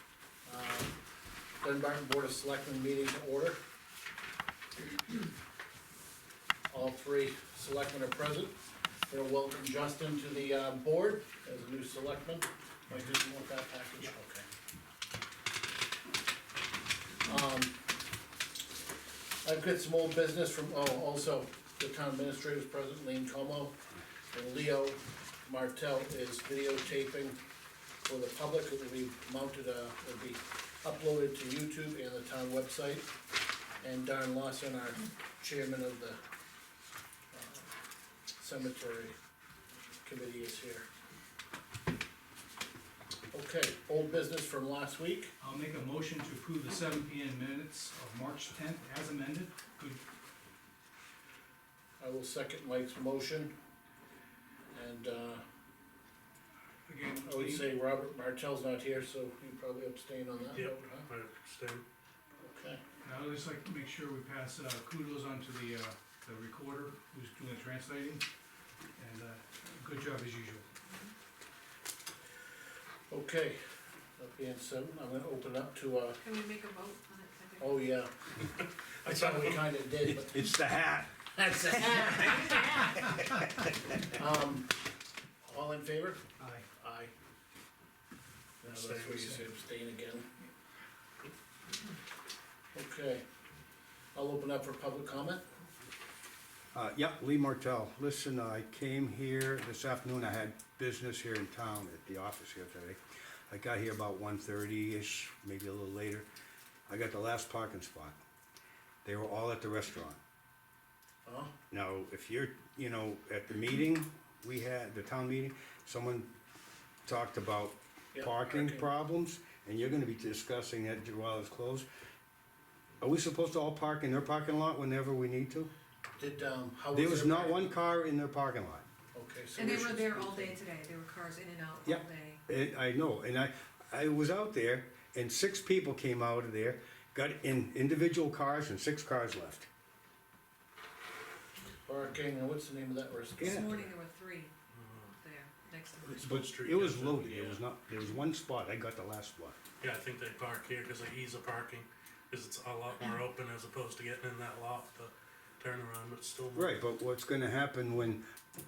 uh, Dunbarton Board of Selectmen meeting to order. All three selectmen are present. They'll welcome Justin to the, uh, board as a new selectman. I just want that package, okay. Um, I've got some old business from, oh, also, the town administrator's present, Lean Como. And Leo Martell is videotaping for the public, it will be mounted, uh, it'll be uploaded to YouTube and the town website. And Darren Lawson, our chairman of the uh, cemetery committee is here. Okay, old business from last week, I'll make a motion to approve the seven P M minutes of March tenth as amended. Good, I will second Mike's motion. And, uh, again, I would Lee, say Robert Martell's not here, so you probably abstain on that Yep. vote, huh? I understand. Okay, and I would just like to make sure we pass uh, kudos on to the, uh, the recorder who's doing the translating. And, uh, good job as usual. okay, that being said, I'm gonna open up to, uh, Can we make a vote on it? second? oh yeah, I Well, we kinda did, but. It's the hat. That's it. Um, all in favor? Aye. Aye. Now, that's where you say abstain again. Okay, I'll open up for public comment. Uh, yep, Lee Martell. Listen, I came here this afternoon. I had business here in town at the office here today. I got here about 1.30ish, maybe a little later. I got the last parking spot. They were all at the restaurant. Huh? Now, if you're, you know, at the meeting, we had, the town meeting, someone talked about Yeah, parking parking. problems, and you're gonna be discussing it while it's closed. Are we supposed to all park in their parking lot whenever we need to? Did, um, how was? There was not everybody? one car in their parking lot. Okay, so. And they we were should there speak all then. day today, there were cars in and out Yeah. all day. It, I know, and I, I was out there, and six people came out of there, got in individual cars, and six cars left. Parking, and what's the name of that This restaurant? morning there were three Uh, there, next to the But Street it was does that, loaded. It yeah. was not. There was one spot. I got the last spot. Yeah, I think they park here because they ease the parking, because it's a lot more open as opposed to getting in that lot, the turnaround, but still. Right, but what's gonna happen when,